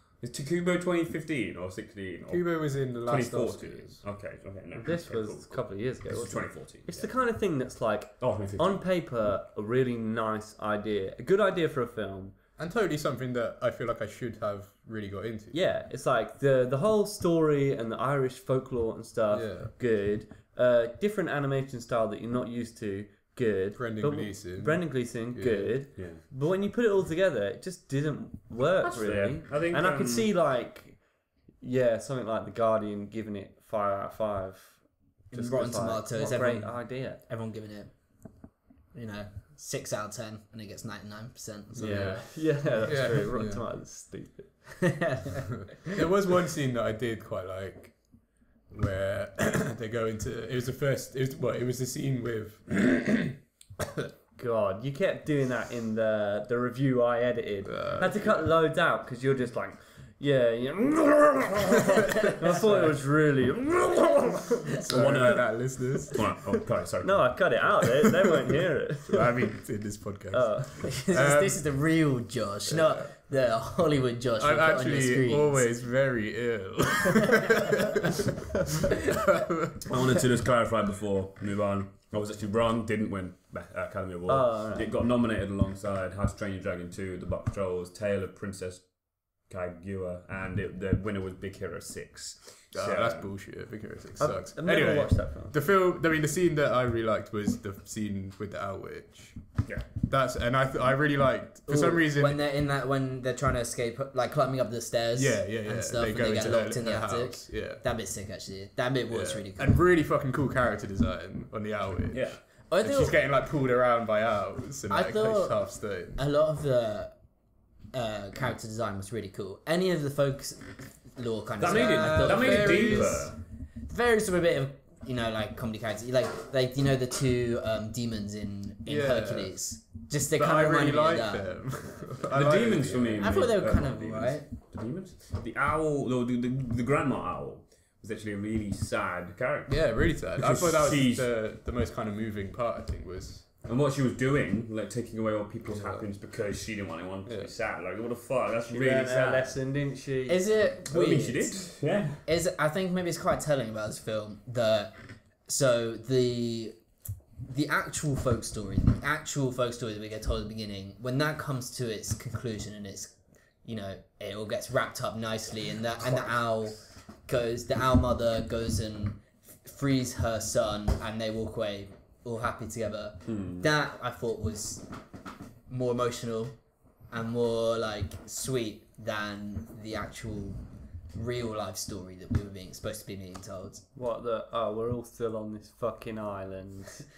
Is to Kubo 2015 or 16 or Kubo was in the last 2014? Oscars. Okay, okay, no. This okay, was cool. a couple of years ago. This was wasn't 2014. it? It's yeah. the kind of thing that's like Oh, 2015. on paper a really nice idea, a good idea for a film, and totally something that I feel like I should have really got into. Yeah, it's like the the whole story and the Irish folklore and stuff. Yeah. Good. Uh, different animation style that you're not used to. Good. Brendan But- Gleeson. Brendan Gleeson. Good. Yeah. But when you put it all together, it just didn't work That's really. fair. I think, and I um, could see like, yeah, something like the Guardian giving it five out of five. in Rotten was like, Tomatoes, what a great everyone, idea. everyone giving it, you know, six out of ten, and it gets ninety nine percent. Yeah, yeah, that's Yeah. true. Rotten Yeah. Tomatoes is stupid. there was one scene that I did quite like where they go into it was the first it was what it was the scene with God, you kept doing that in the the review I edited. Uh, Had to cut loads out because you're just like, yeah, yeah. I thought it was really. sorry One of the- about that listeners. Well, oh, sorry, sorry. No, I cut it out. They, they won't hear it. I mean it's in this podcast. Oh, this, is, this Um, is the real Josh, not the Hollywood Josh. we I'm put on your actually screens. always very ill. I wanted to just clarify before we move on. I was actually wrong. Didn't win Be- uh, Academy Award. Oh, all right. It got nominated alongside How to Train Your Dragon 2, The Box Trolls, Tale of Princess Kaguya, and it, the winner was Big Hero 6. Oh, So- that's bullshit. Big Hero Six I've, sucks. I've never anyway, watched that film. the film. I mean, the scene that I really liked was the scene with the outwitch. Yeah. That's and I th- I really liked for some Ooh, reason. when they're in that when they're trying to escape, like climbing up the stairs, yeah, yeah, yeah. and stuff, and they get their- locked in the their attic. house, Yeah. That bit's sick, actually. That bit was yeah. really cool. And really fucking cool character design on the outwitch. Yeah. I And she's thought getting like pulled around by owls and I like thought- half stone. a lot of the uh, character design was really cool. Any of the folks lore kind of That made it, stuff, I thought that was made it very- deeper. very sort of a bit of you know like comedy characters like like you know the two um, demons in in Yeah. Hercules. Just they But kind I of really reminded me like of that. them. The demons for me. I thought they were uh, kind not of demons. alright. The demons? The owl, no, the, the, the grandma owl, was actually a really sad character. Yeah, really sad. I Because thought that was she's- the, the most kind of moving part. I think was And what she was doing, like taking away all people's Yeah. happiness because she didn't want anyone to Yeah. be sad. Like, what the fuck? That's She really learned her sad. lesson, didn't she? Is it I weird? mean, she did. Yeah. Is it- I think maybe it's quite telling about this film that so the the actual folk story, the actual folk story that we get told at the beginning, when that comes to its conclusion and it's you know it all gets wrapped up nicely and that and the owl goes, the owl mother goes and f- frees her son and they walk away all happy together. That I thought was more emotional and more like sweet than the actual real life story that we were being supposed to be being told. What the? Oh, we're all still on this fucking island.